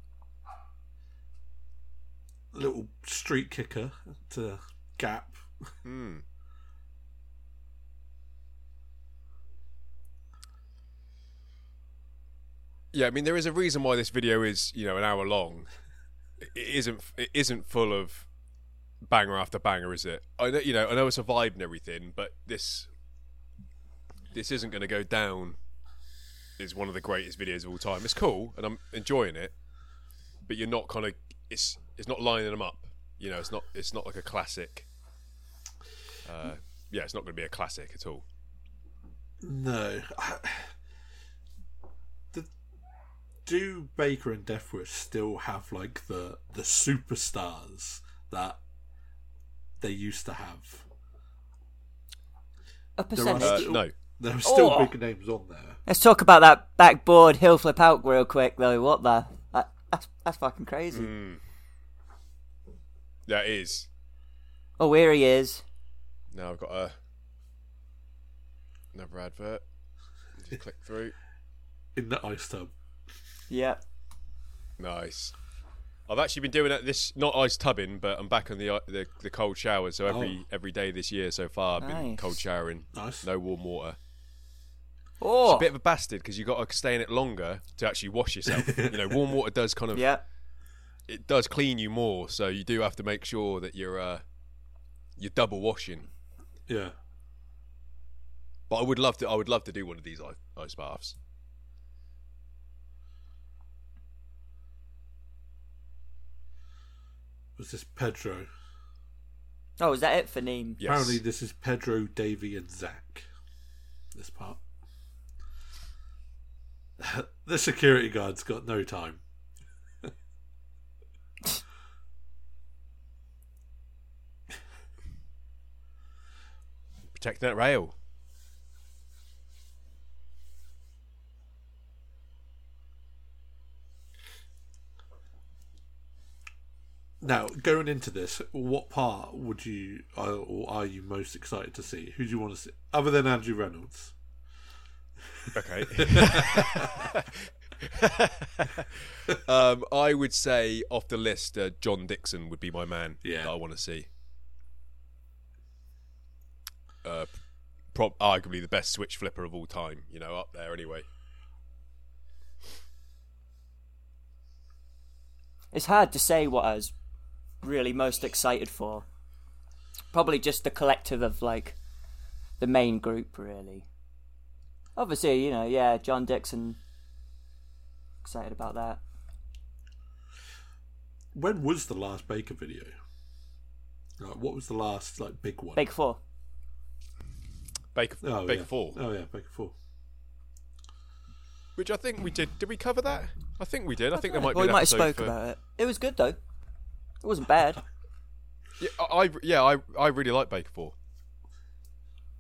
Little street kicker to gap. Hmm. Yeah, I mean there is a reason why this video is you know an hour long. It isn't. It isn't full of banger after banger, is it? I know you know. I know it's a vibe and everything, but this this isn't going to go down as one of the greatest videos of all time. It's cool, and I'm enjoying it, but you're not kind of it's it's not lining them up. You know, it's not it's not like a classic uh, yeah, it's not going to be a classic at all. No. The- do Baker and Deathwish still have like the the superstars that they used to have? A Uh, percentage. still- no, There are still Oh. big names on there. Let's talk about that backboard heel flip out real quick though. What the? That, that's, that's fucking crazy. that is. Oh, here he is. Now I've got a another advert. Just click through. In the ice tub. Yeah. Nice. I've actually been doing that this not ice tubbing, but I'm back on the the, the cold showers. So every every day this year so far, I've been Nice. cold showering. Oh. Nice. No warm water. Oh. A bit of a bastard because you got to stay in it longer to actually wash yourself. you know, warm water does kind of Yeah. it does clean you more, so you do have to make sure that you're uh, you're double washing. Yeah. But I would love to. I would love to do one of these ice, ice baths. Was this Pedro? Oh, is that it for name? Yes. Apparently, this is Pedro, Davy, and Zach. This part. the security guard's got no time. protecting that rail. Now, going into this, what part would you are- or are you most excited to see? Who do you want to see other than Andrew Reynolds? Okay. um, I would say off the list, uh, John Dixon would be my man Yeah. that I want to see. Uh, prob- arguably the best switch flipper of all time, you know, up there anyway. It's hard to say what I was really most excited for. Probably just the collective of like the main group, really. Obviously, you know, yeah, John Dixon. Excited about that. When was the last Baker video? Like, what was the last like big one? Big Four. Baker, oh, Baker yeah. Fall, Oh yeah, Baker Four. which I think we did. Did we cover that? I think we did. I, think there might well, be. we an might have episode spoke for- about it. It was good though. It wasn't bad. Yeah, I, I yeah, I, I really like Baker Fall.